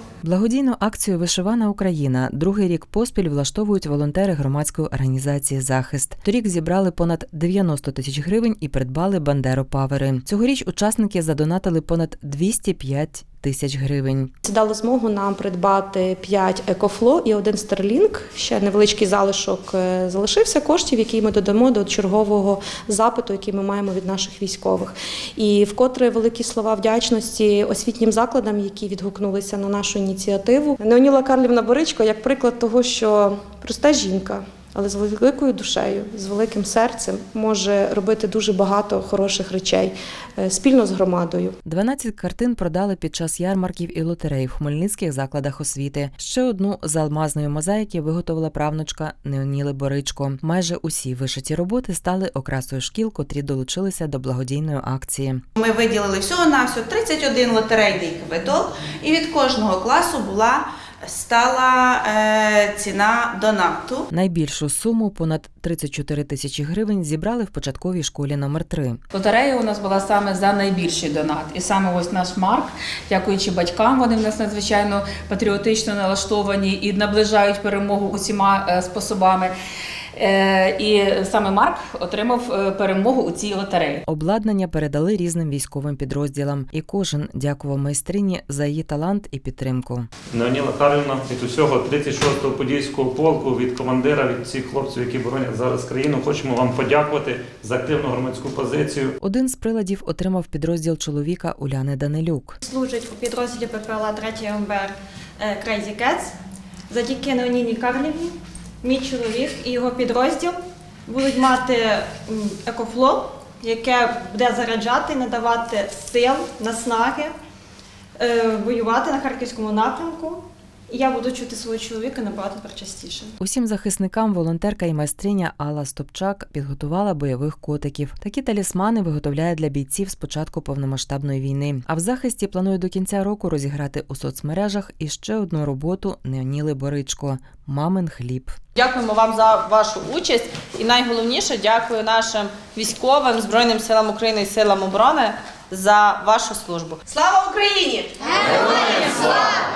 Благодійну акцію Вишивана Україна другий рік поспіль влаштовують волонтери громадської організації Захист. Торік зібрали понад 90 тисяч гривень і придбали бандеропавери. Цьогоріч учасники задонатили понад 205 тисяч гривень. Це дало змогу нам придбати 5 екофло і один стерлінг. Ще невеличкий залишок е, залишився коштів, які ми додамо до чергового запиту, який ми маємо від наших військових. І вкотре великі слова вдячності освітнім закладам, які відгукнулися на нашу ініціативу. Неоніла Карлівна Боричко як приклад того, що проста жінка. Але з великою душею, з великим серцем може робити дуже багато хороших речей е, спільно з громадою. 12 картин продали під час ярмарків і лотерей в хмельницьких закладах освіти. Ще одну з алмазної мозаїки виготовила правнучка Неоніли Боричко. Майже усі вишиті роботи стали окрасою шкіл, котрі долучилися до благодійної акції. Ми виділили всього на всього 31 лотерейний квиток, і від кожного класу була стала е, ціна донату. Найбільшу суму понад 34 тисячі гривень зібрали в початковій школі номер 3 Лотерея у нас була саме за найбільший донат. І саме ось наш Марк, дякуючи батькам, вони в нас надзвичайно патріотично налаштовані і наближають перемогу усіма е, способами. Е, І саме Марк отримав е, перемогу у цій лотереї. Обладнання передали різним військовим підрозділам, і кожен дякував майстрині за її талант і підтримку. Неоніла Карлівна від усього 36-го подільського полку, від командира, від всіх хлопців, які боронять зараз країну. Хочемо вам подякувати за активну громадську позицію. Один з приладів отримав підрозділ чоловіка Уляни Данилюк. служить у підрозділі ППЛА 3 МБР Crazy Cats. Завдяки Неоніні Карлівні, мій чоловік і його підрозділ будуть мати екофло, яке буде заряджати, надавати сил, наснаги, е, воювати на харківському напрямку. І я буду чути свого чоловіка набагато частіше. Усім захисникам волонтерка і майстриня Алла Стопчак підготувала бойових котиків. Такі талісмани виготовляє для бійців з початку повномасштабної війни. А в захисті планує до кінця року розіграти у соцмережах іще одну роботу Неоніли Боричко Мамин хліб. Дякуємо вам за вашу участь і найголовніше дякую нашим військовим Збройним силам України і силам оборони за вашу службу. Слава Україні!